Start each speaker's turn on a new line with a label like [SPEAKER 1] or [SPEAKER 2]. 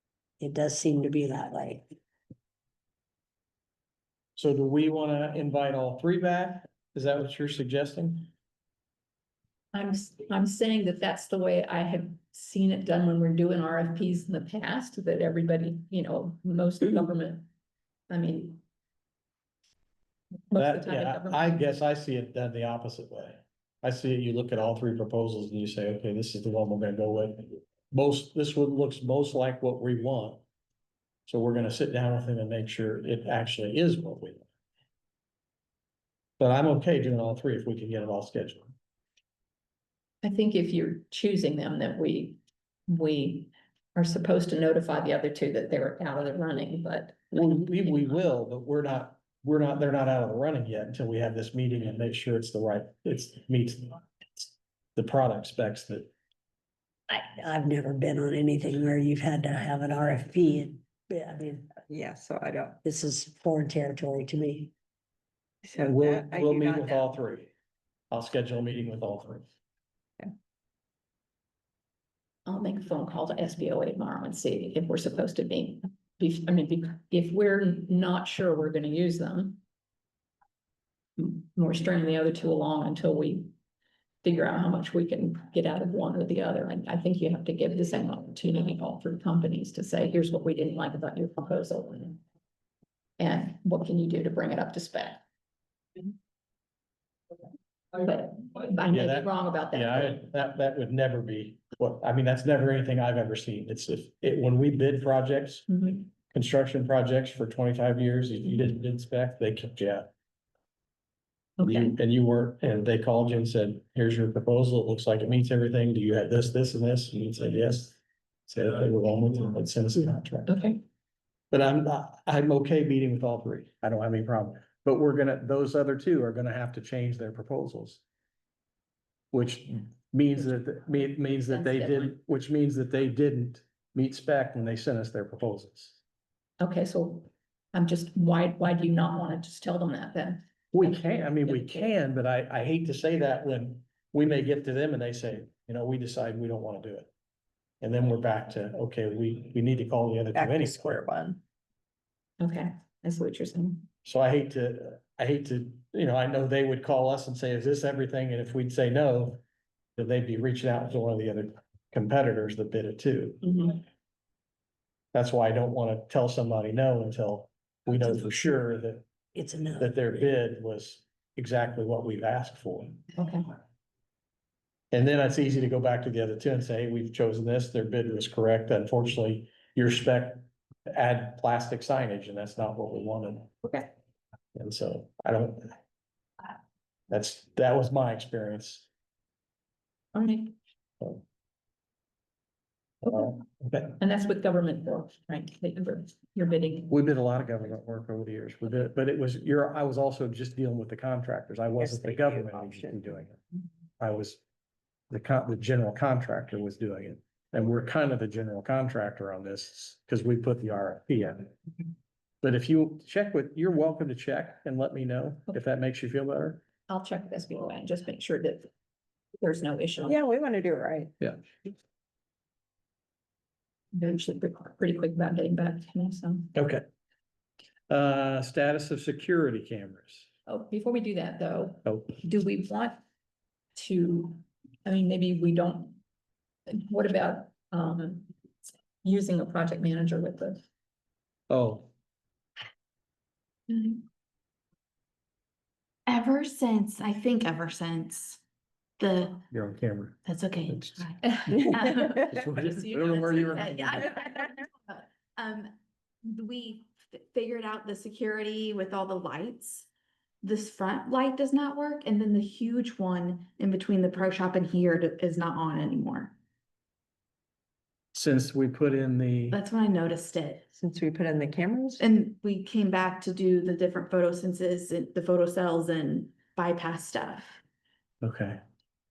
[SPEAKER 1] it does seem to be that way.
[SPEAKER 2] So do we wanna invite all three back? Is that what you're suggesting?
[SPEAKER 3] I'm, s- I'm saying that that's the way I have seen it done when we're doing RFPs in the past, that everybody, you know, most
[SPEAKER 2] Mm-hmm.
[SPEAKER 3] government, I mean. most
[SPEAKER 2] That,
[SPEAKER 3] of the time,
[SPEAKER 2] yeah,
[SPEAKER 3] government-
[SPEAKER 2] I guess I see it done the opposite way. I see it, you look at all three proposals and you say, okay, this is the one we're gonna go with. Most, this one looks most like what we want. So we're gonna sit down with them and make sure it actually is what we want. But I'm okay doing all three if we can get it all scheduled.
[SPEAKER 3] I think if you're choosing them, that we, we are supposed to notify the other two that they're out of the running, but.
[SPEAKER 2] Well, we, we will, but we're not, we're not, they're not out of the running yet until we have this meeting and make sure it's the right, it's meets. The product specs that,
[SPEAKER 1] I, I've never been on anything where you've had to have an RFP and, yeah, I mean,
[SPEAKER 4] Yeah, so I don't,
[SPEAKER 1] this is foreign territory to me.
[SPEAKER 4] so
[SPEAKER 2] we'll,
[SPEAKER 4] that I
[SPEAKER 2] we'll
[SPEAKER 4] do
[SPEAKER 2] meet
[SPEAKER 4] not
[SPEAKER 2] with
[SPEAKER 4] know.
[SPEAKER 2] all three. I'll schedule a meeting with all three.
[SPEAKER 3] I'll make a phone call to SBOA tomorrow and see if we're supposed to be, be- I mean, be- if we're not sure we're gonna use them. m- We're stringing the other two along until we figure out how much we can get out of one or the other. And I think you have to give the same opportunity to all three companies to say, here's what we didn't like about your proposal. and- And what can you do to bring it up to spec? But I
[SPEAKER 2] Yeah,
[SPEAKER 3] may
[SPEAKER 2] that-
[SPEAKER 3] be wrong about that.
[SPEAKER 2] Yeah, I, that, that would never be, what, I mean, that's never anything I've ever seen. It's if, it, when we bid projects,
[SPEAKER 3] Mhm.
[SPEAKER 2] construction projects for twenty-five years, if you didn't bid spec, they kicked you out.
[SPEAKER 3] Okay,
[SPEAKER 2] You, and you weren't, and they called you and said, here's your proposal, it looks like it meets everything, do you have this, this and this, and you said yes. Say that they were wrong with it, let's send us a contract,
[SPEAKER 3] okay.
[SPEAKER 2] but I'm, not- I'm okay meeting with all three, I don't have any problem, but we're gonna, those other two are gonna have to change their proposals. Which means that, me- means that they
[SPEAKER 3] That's deadline.
[SPEAKER 2] didn't, which means that they didn't meet spec when they sent us their proposals.
[SPEAKER 3] Okay, so I'm just, why, why do you not want to just tell them that then?
[SPEAKER 2] We can, I mean, we can, but I, I hate to say that when we may get to them and they say, you know, we decide we don't wanna do it. And then we're back to, okay, we, we need to call the other
[SPEAKER 4] Back
[SPEAKER 2] two
[SPEAKER 4] to
[SPEAKER 2] anyway.
[SPEAKER 4] square one.
[SPEAKER 3] Okay, that's what you're saying.
[SPEAKER 2] So I hate to, I hate to, you know, I know they would call us and say, is this everything? And if we'd say no, then they'd be reaching out to one of the other competitors that bid it too. That's why I don't wanna tell somebody no until we know for sure that,
[SPEAKER 1] It's enough.
[SPEAKER 2] that their bid was exactly what we've asked for.
[SPEAKER 3] Okay,
[SPEAKER 2] And then it's easy to go back to the other two and say, hey, we've chosen this, their bid was correct, unfortunately, your spec add plastic signage, and that's not what we wanted.
[SPEAKER 3] Okay.
[SPEAKER 2] And so I don't. That's, that was my experience.
[SPEAKER 3] all right.
[SPEAKER 2] so.
[SPEAKER 3] Okay.
[SPEAKER 2] Okay.
[SPEAKER 3] And that's with government work, right? that you're- You're bidding.
[SPEAKER 2] We did a lot of government work over the years, we did, but it was, you're, I was also just dealing with the contractors, I wasn't the
[SPEAKER 4] Yes, they do
[SPEAKER 2] government
[SPEAKER 4] option.
[SPEAKER 2] agency doing it. I was. The con, the general contractor was doing it, and we're kind of the general contractor on this, because we put the RFP in. But if you check with, you're welcome to check and let me know if that makes you feel better.
[SPEAKER 3] I'll check this before and just make sure that there's no issue.
[SPEAKER 4] Yeah, we want to do it right.
[SPEAKER 3] They're usually pretty- pretty quick about getting back to me, so.
[SPEAKER 2] Okay. Uh, status of security cameras.
[SPEAKER 3] Oh, before we do that though,
[SPEAKER 2] Oh,
[SPEAKER 3] do we want to, I mean, maybe we don't. What about, um, using a project manager with the
[SPEAKER 2] oh,
[SPEAKER 5] Mm-hmm. Ever since, I think ever since the,
[SPEAKER 2] you're on camera.
[SPEAKER 5] that's okay.
[SPEAKER 2] It's-
[SPEAKER 5] hi.
[SPEAKER 2] Just wanted-
[SPEAKER 5] So
[SPEAKER 2] I don't know where you were
[SPEAKER 5] that's-
[SPEAKER 2] going
[SPEAKER 5] yeah, I- I- Um, we fi- figured out the security with all the lights. This front light does not work and then the huge one in between the pro shop and here d- is not on anymore.
[SPEAKER 2] Since we put in the.
[SPEAKER 5] That's when I noticed it.
[SPEAKER 4] Since we put in the cameras.
[SPEAKER 5] And we came back to do the different photosenses and the photo cells and bypass stuff.
[SPEAKER 2] Okay.